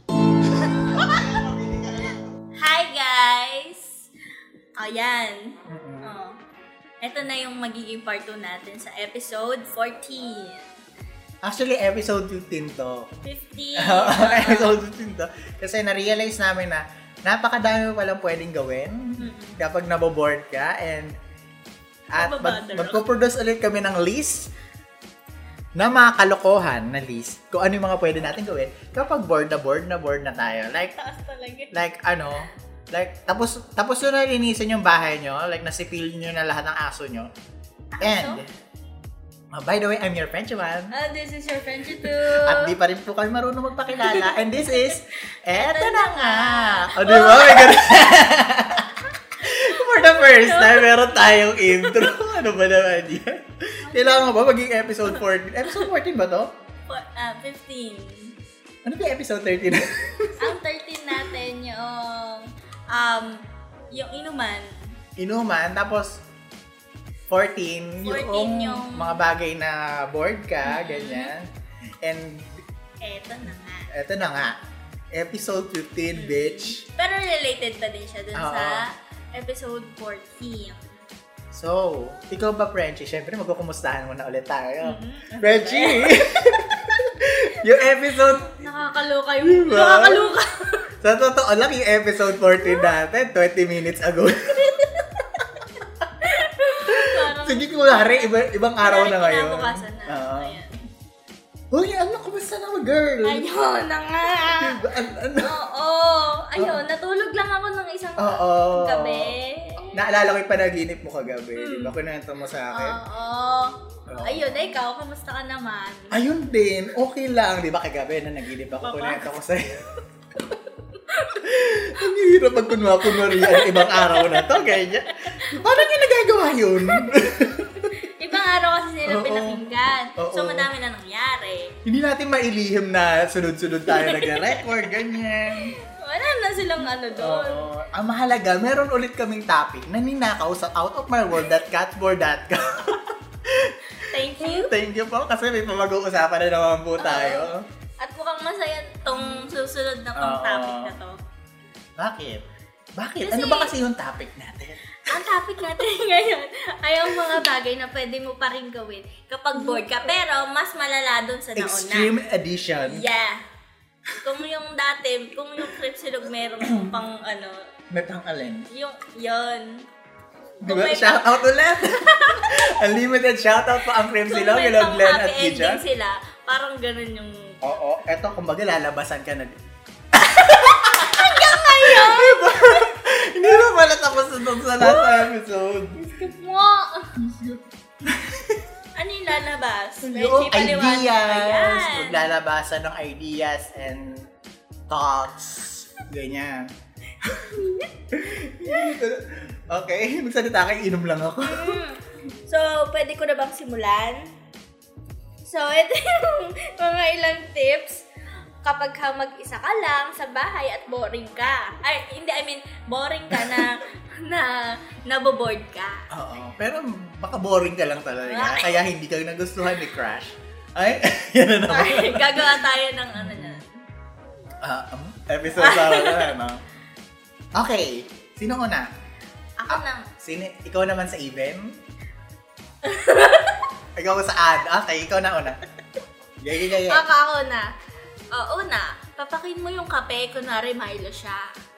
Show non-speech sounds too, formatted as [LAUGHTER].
Oh, yan. Mm-mm. Oh. Ito na yung magiging part 2 natin sa episode 14. Actually, episode 15 to. [LAUGHS] 15. episode 15 to. Kasi na-realize namin na napakadami mo palang pwedeng gawin Mm-mm. kapag naboboard ka and at mag- Mababother ako. magpo-produce ulit kami ng list na mga kalokohan na list kung ano yung mga pwede natin gawin kapag bored na bored na bored na tayo. Like, Taas talaga. like ano, like tapos tapos nyo na linisin yung bahay nyo, like nasipil nyo na lahat ng aso nyo. And, uh, by the way, I'm your French man. Ah, this is your friend too. At di pa rin po kami marunong magpakilala. And this [LAUGHS] is, eto na nga! O di Oh. ba? May [LAUGHS] ganun. For the first time, meron tayong intro. [LAUGHS] ano ba naman yan? Kailangan ba maging episode 14? Episode 14 ba to? For, ah, 15. Ano ba yung episode 13? Ang 13 natin yung um yung inuman. Inuman, tapos 14, 14 yung- Mm-hmm. mga bagay na bored ka, ganyan. And Eto na nga. eto na nga, episode 15, Mm-hmm. bitch. Pero related pa din siya dun Oo. sa episode 14. So, ikaw ba, Frenchie? Siyempre, magkukumustahan mo na ulit tayo. Mhm. Frenchie! [LAUGHS] yung episode, Nakakaloka Diba? yung... Nakakaloka! sa totoo lang, yung episode 14 natin, 20 minutes ago. [LAUGHS] Parang... [LAUGHS] Sige, kunwari, iba, ibang araw na Ah. ngayon. Kinabukasan na. Oo. Ayan. Hoy, ano, kumusta na ako, girl? Ayun na nga! Diba? An- ano? Oo! Ayun, natulog lang ako ng isang Ah. Oo. gabi. Naalala ko yung panaginip mo kagabi, Mm. di ba? Kunento mo sa akin. Oo. Oo. Ayun, na ikaw, kamusta ka naman? Ayun din, okay lang. Di ba kagabi na naginip Baba. ako, kunento ko sa'yo. [LAUGHS] Ang hirap pag kunwa-kunwari ang ibang araw na to, ganyan. Paano niya nagagawa yun? [LAUGHS] Ibang araw kasi sila Oo. pinakinggan. So, Oo. madami na nangyari. Hindi natin mailihim na sunod-sunod tayo nagre-record, ganyan. Wala na silang ano doon. Oo. Ang mahalaga, meron ulit kaming topic na ninakaw sa outofmyworld.catboard.com. Thank you. [LAUGHS] Thank you po kasi may pamag-uusapan na naman po tayo. At mukhang masaya tong susunod na tong Oo. topic na to. Bakit? Bakit? Kasi- Ano ba kasi yung topic natin? Ang topic natin [LAUGHS] ngayon ay ang mga bagay na pwede mo pa rin gawin kapag bored ka. Pero mas malala doon sa nauna. Extreme Edition. Yeah. Kung yung dati, kung yung trip silog meron pang ano, May pang alin. yung, yon Di Oh ba? Shout out [LAUGHS] ulit! Unlimited shout out po ang Creme kung Silog, may Ilog pang Glenn happy at Kijan. ending sila, parang ganun yung... Oo, eto kumbaga lalabasan ka na din. [LAUGHS] Ayun! Hindi ba pala tapos na to sa last episode? Skip mo! [LAUGHS] ano yung lalabas? Yung Medyo paliwanag. ideas, Ayan. maglalabasan ng ideas and thoughts, ganyan. [LAUGHS] okay, magsalita kayo, inom lang ako. Mm. So, pwede ko na bang simulan? So, ito yung [LAUGHS] mga ilang tips kapag ka mag-isa ka lang sa bahay at boring ka. Ay, hindi, I mean, boring ka na, [LAUGHS] na, naboboard ka. [LAUGHS] Oo, pero baka boring ka lang talaga, Ay. kaya hindi ka nagustuhan ni Crash. Ay, [LAUGHS] yan na naman. Ay, gagawa tayo ng ano na. Ah, um, episode sa na, no? Okay, sino ko na? Ako na. Sino, ikaw naman sa [LAUGHS] event? ikaw sa ad. Okay, ikaw na una. Yeah, yeah, yeah, yeah. Ako, ako na. O, una, papakin mo yung kape, kunwari Milo siya.